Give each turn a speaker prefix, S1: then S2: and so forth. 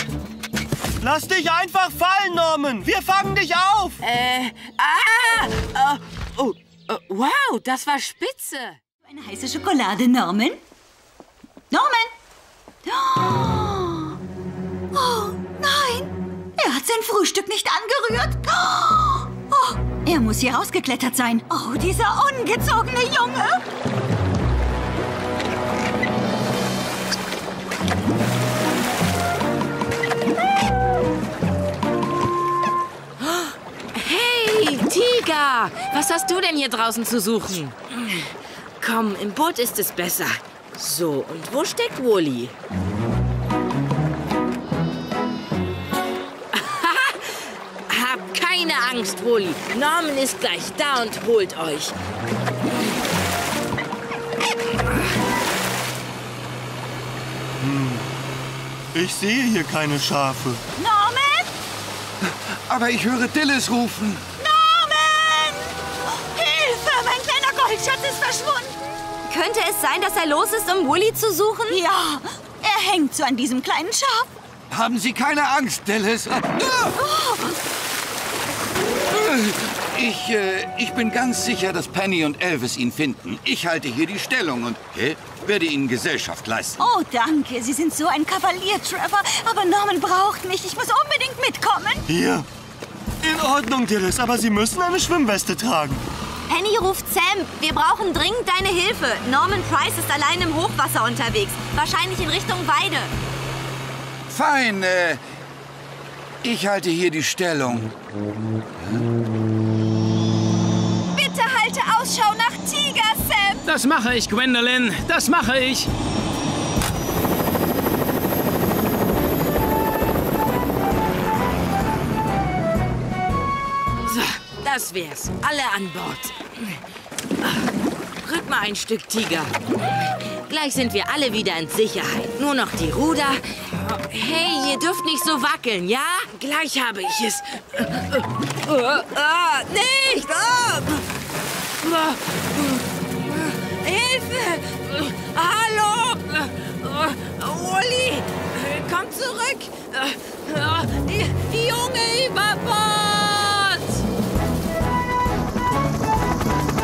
S1: Lass dich einfach fallen, Norman. Wir fangen dich auf.
S2: Äh, ah! Oh, oh, oh, wow, das war spitze.
S3: Eine heiße Schokolade, Norman? Norman! Oh, oh nein! Er hat sein Frühstück nicht angerührt. Oh, er muss hier rausgeklettert sein. Oh, dieser ungezogene Junge!
S2: Hey, Tiger! Was hast du denn hier draußen zu suchen? Komm, im Boot ist es besser. So, und wo steckt Wooly? Habt keine Angst, Wooly. Norman ist gleich da und holt euch.
S1: Ich sehe hier keine Schafe.
S3: Norman!
S4: Aber ich höre Dillis rufen.
S3: Verschwunden!
S5: Könnte es sein, dass er los ist, um Wooly zu suchen?
S3: Ja, er hängt so an diesem kleinen Schaf.
S4: Haben Sie keine Angst, Dillis. Ah! Ich, äh, ich bin ganz sicher, dass Penny und Elvis ihn finden. Ich halte hier die Stellung und äh, werde Ihnen Gesellschaft leisten.
S3: Oh, danke. Sie sind so ein Kavalier, Trevor. Aber Norman braucht mich. Ich muss unbedingt mitkommen.
S1: Hier. In Ordnung, Dillis, aber Sie müssen eine Schwimmweste tragen.
S5: Penny ruft Sam. Wir brauchen dringend deine Hilfe. Norman Price ist allein im Hochwasser unterwegs. Wahrscheinlich in Richtung Weide.
S4: Fein, äh, ich halte hier die Stellung.
S3: Bitte halte Ausschau nach Tiger, Sam.
S6: Das mache ich, Gwendolyn. Das mache ich.
S2: Das wär's. Alle an Bord. Rück mal ein Stück, Tiger. Gleich sind wir alle wieder in Sicherheit. Nur noch die Ruder. Hey, ihr dürft nicht so wackeln, ja? Gleich habe ich es. Ah, nicht! Hilfe! Hallo! Uli! Komm zurück! Die Junge über Bord!